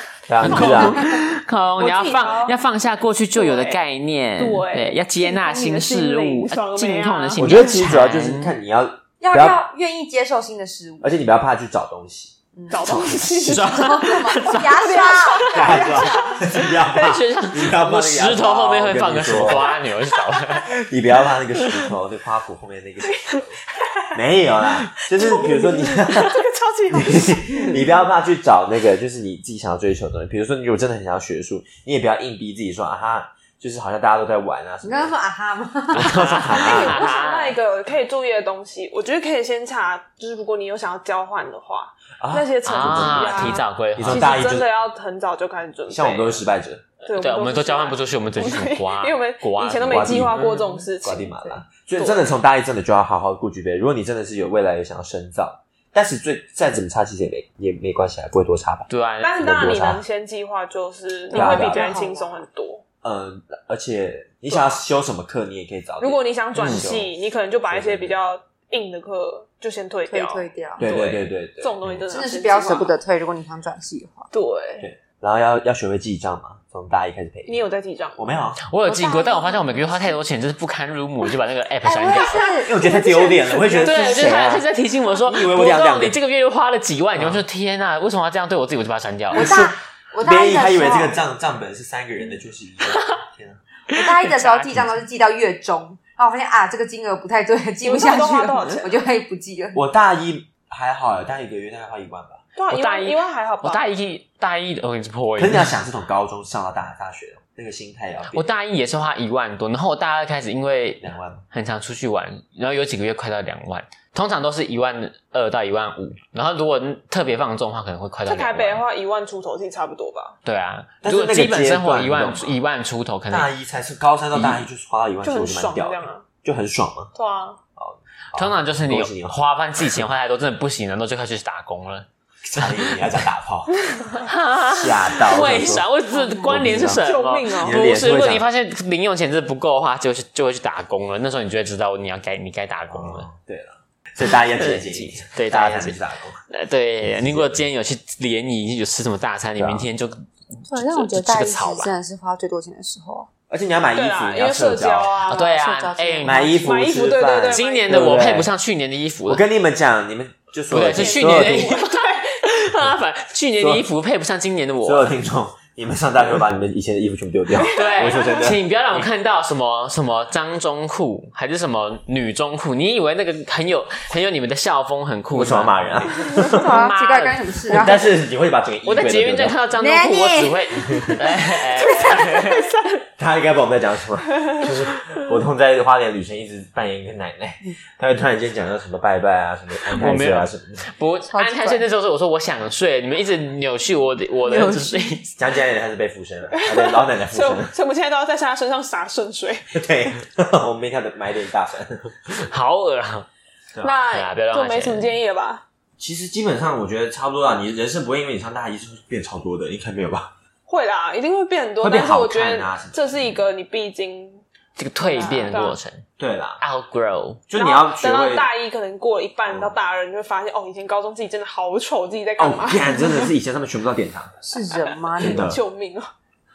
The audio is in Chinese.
对啊，很是啊，空，自己你要放哦要放下过去就有的概念，对对，要接纳新事物，净净空你的心灵爽了没啊控的心。我觉得其实主要就是， 看你要， 要不要要愿意接受新的事物。而且你不要怕去找东 西，嗯找东西，爽 在学校不要怕，不要怕，啊你不要怕那个啊牙刷，石头后面会放个什么我跟你说花 牛去找。你不要怕那个石头，那个花圃后面那个石头，没有 啦，就是比如说你。 这个超级好笑。你不要怕去找那个，就是你自己想要追求的东西。比如说，你如果真的很想要学术，你也不要硬逼自己说啊哈，就是好像大家都在玩啊什 你么刚的。刚说啊哈 吗？ 哎、我啊想到一个可以注意的东西，我觉得可以先查，就是如果你有想要交换的话， 啊那些成绩啊，啊，提早规你划从其。大一实就真的要很早就开始准备。像我们都是失败者，对，对，我我们们都都交换不出出去，我们只是对瓜，因为我们瓜嗯以前都没瓜计划过这种事情。瓜地马拉。所对以真的从大一真的就要好好顾具备。如果你真的是有未来有想要深造，但是最再怎么差，其实也没也没关系啊，不会多差吧。对啊，但是当然，你能先计划，就是你对啊会比别人轻松很多。啊嗯，而且你想要修什么课，你也可以早点。如果你想转嗯系，你可能就把一些比较硬的课就先退掉。掉对对对对对嗯对，这种东西真的真要的是先不要计划舍不。得退，如果你想转系的话。对，然后要要学会记账嘛，从大一开始培养。你有在记账吗？我没有 啊，我有记过，但我发现我每个月花太多钱，真是不堪入目，我就把那个哎哎 app 删掉。也因为我觉得太丢脸了，我会觉得对，这我是觉得谁他啊还是？在提醒我说，你以为我两国栋两个你这个月又花了几万，你嗯我说天呐，为什么要这样对我自己？我就把它删掉。我大我别大人一的还以为时这个候，账账本是三个人的，就是一个。天啊！我大一的时候记账都是记到月中，然后我发现啊，这个金额不太对，记不下去你们到底花多少了钱，我就会不记了。我大一还好，大一个月大概花一万吧。对啊，我一大万一一万还好吧？我大一大一的，我哦给你破可音。是你要想，是从高中上到大大学，那个心态也要变。我大一也是花一万多，然后我大二开始因为两万吗，很常出去玩，然后有几个月快到两万，通常都是一万二到一万五，然后如果特别放纵的话，可能会快到在两台万。北的话，一万出头是差不多吧？对啊，但如是果那个基本生活阶一段你万懂吗一万出头，可大能一才是高三到嗯大一就是花到一万，就我很觉得爽蛮这屌样的，啊。就很爽嘛。对啊，通常就是你恭喜你哦花翻自己钱花太多，真的不行了，然后就开始去打工了。 差点你还在打炮， 吓到！我想为说啥？为什么关联是什么？救命哦你的不脸是，是如会果长你发现零用钱真的不够的话，就去就会去打工了。那时候你就会知道你要该你该打工了。哦对了，所以大一要节俭一点，对大大一家要才能去打工。呃，对，你如果今天有去联谊，有吃什么大餐，你对啊明天就对，但我觉得大吃一个其草实吧真的是花最多钱的时候。而且你要买衣对服，啦，你因要为社交交，啊，啊，对社啊交，哎，买衣服、买衣服吃对对饭对今年的对不我对配不上去年的衣服我了，跟你们讲，你们就不所有对，听是去所年有的衣听服， 对，啊，反去年的衣服配不上今年的所有我，听众，你们上大学会把你们以前的衣服全部丢 掉。我说真对，的，请不要让我看到什么什么张中裤还是什么女中裤，你以为那个很有很有你们的校风很酷为什么吗？要骂人啊？ 对妈啊，的奇怪，干什么事 啊？但是你会把整个衣我柜在都捷丢运站掉看。到张东裤，我只会。哎哎他应该不知道我们在讲 什么，就是我同在花莲旅程一直扮演一个奶奶，嗯他会突然间讲到什么拜拜啊，什么安我泰没岁有啊什么的，不，超级安泰睡那时候是我说我想睡，你们一直扭曲我的我的扭就是讲起来奶奶她是被附身了，她被老奶奶附 所以身 我了。所以我们现在都要在他身上洒圣水。对，我们明天要买点大神。好恶啊！对啊那不要让他就没什么钱建议了吧？其实基本上我觉得差不多啊啦，你人生不会因为你上大一就变超多的，应该没有吧？会啦，一定会变很多，会变但是好我觉看啊得这是一个你必经。这个蜕变的过程对啦， ，outgrow，就你要学然后会嗯等到大一可能过了一半，到大二你就会发现，哦，以前高中自己真的好丑，自己在干哦嘛？，干真的是以前他们全部都典藏，是人吗？真你的， 救命啊！